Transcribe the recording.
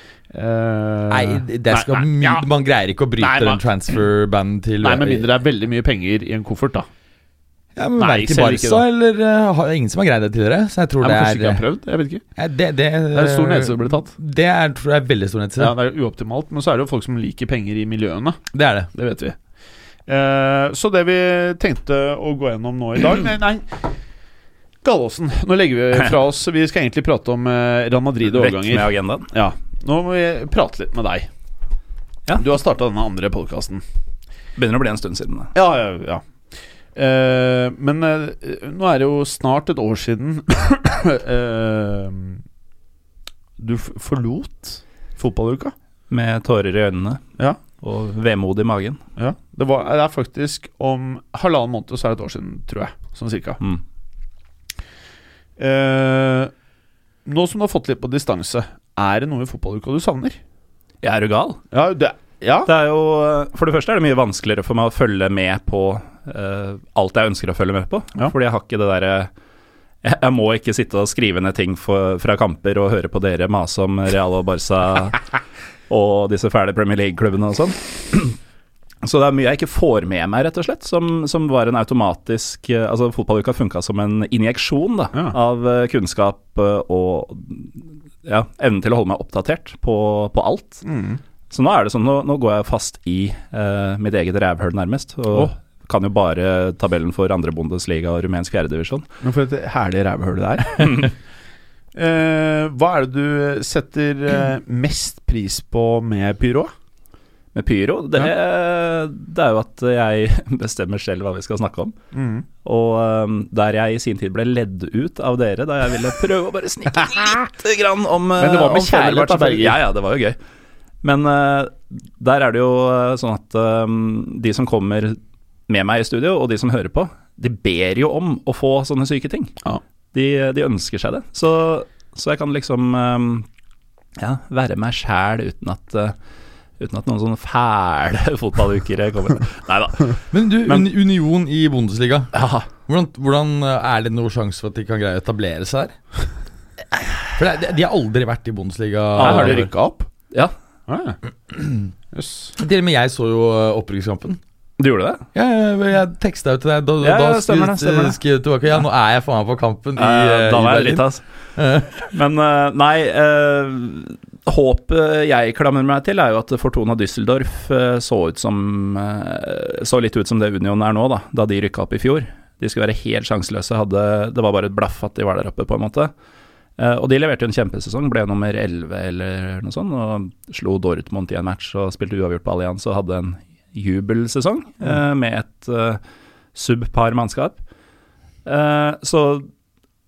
Eh, Nei, det skal nei, my- ja. Man greier ikke å bryte Nei, man- den transfer-banden til Nei, med mindre det er veldig mye penger i en koffert, da. ja, men Nei, Verken selv ikke Barca eller eh, har- Ingen som har greid det tidligere, så jeg tror Nei, men kanskje det ikke har er eh, prøvd? Jeg vet ikke. Ja, Det, det, Det er en stor nedtur som ble tatt. Det er, tror jeg er veldig stor nedtur. Ja, det er jo uoptimalt, men så er det jo folk som liker penger i miljøene. Det er det. Det vet vi. Eh, så det vi tenkte å gå gjennom nå i dag Nei, nei. Gallosen. Nå legger vi fra oss Vi skal egentlig prate om eh, Real Madrid og Vekk med overganger. agendaen. Ja, nå må vi prate litt med deg. Ja. Du har starta denne andre podkasten. Begynner å bli en stund siden. da. Ja, ja, ja. Eh, men eh, nå er det jo snart et år siden eh, du f forlot fotballuka. Med tårer i øynene Ja. og vemod i magen. Ja, det, var, det er faktisk om halvannen måned så er det et år siden, tror jeg. Sånn cirka. Mm. Eh, nå som du har fått litt på distanse, er det noe i fotballuka du savner? Jeg er jo gal. Ja, det, ja. Det er jo, for det første er det mye vanskeligere for meg å følge med på eh, alt jeg ønsker å følge med på. Ja. Fordi jeg har ikke det derre jeg, jeg må ikke sitte og skrive ned ting for, fra kamper og høre på dere mase om Real og Barca og disse fæle Premier League-klubbene og sånn. Så det er mye jeg ikke får med meg, rett og slett, som, som var en automatisk eh, Altså, fotballuka funka som en injeksjon da, Ja. av eh, kunnskap eh, og ja, evnen til å holde meg oppdatert på, på alt. Mm. Så nå er det sånn, nå, nå går jeg fast i eh, mitt eget rævhøl nærmest, og Åh. kan jo bare tabellen for andre Bundesliga og rumensk fjerdedivisjon. Men for et herlig rævhull det er. Eh, hva er det du setter eh, mest pris på med pyro? Med pyro, det, det er jo at jeg bestemmer selv hva vi skal snakke om. Mm. Og eh, der jeg i sin tid ble ledd ut av dere, da jeg ville prøve å bare snike lite grann om eh, Men det var med om Fenerbahçe, kjærlighet til Berger. Ja, ja, det var jo gøy. Men eh, der er det jo eh, sånn at eh, de som kommer med meg i studio, og de som hører på, de ber jo om å få sånne syke ting. Ja. De, eh, de ønsker seg det. Så, så jeg kan liksom eh, ja, være meg sjæl uten at eh, Uten at noen sånne fæle fotballukere kommer. Nei da. Men du, Men- Uni- Union i Bundesliga, Ja, hvordan, hvordan eh, er det noen sjanse for at de kan greie å etablere seg der? For det, er- de har aldri vært i Bundesliga. Nei, har de rykka opp? ja, Ah, ja. Jøss. Til og med jeg så jo eh, opprykkskampen. du gjorde det? Ja, jeg jeg teksta jo til deg. Da, Ja, ja, da stemmer det, stemmer det. skrev du tilbake Ja, nå er jeg faen meg på kampen i, eh, Eh, i da var jeg Berlin. litt, altså. Men eh, nei, eh, håpet jeg klamrer meg til, er jo at Fortuna Düsseldorf eh, så, ut som, eh, så litt ut som det Union er nå, da, da de rykka opp i fjor. De skulle være helt sjanseløse, hadde, det var bare et blaff at de var der oppe, på en måte. Eh, og de leverte jo en kjempesesong, ble nummer 11 eller noe sånt, og slo Dortmund i en match og spilte uavgjort på Allianz og hadde en jubelsesong Mm. eh, med et eh, subpar mannskap. Eh, så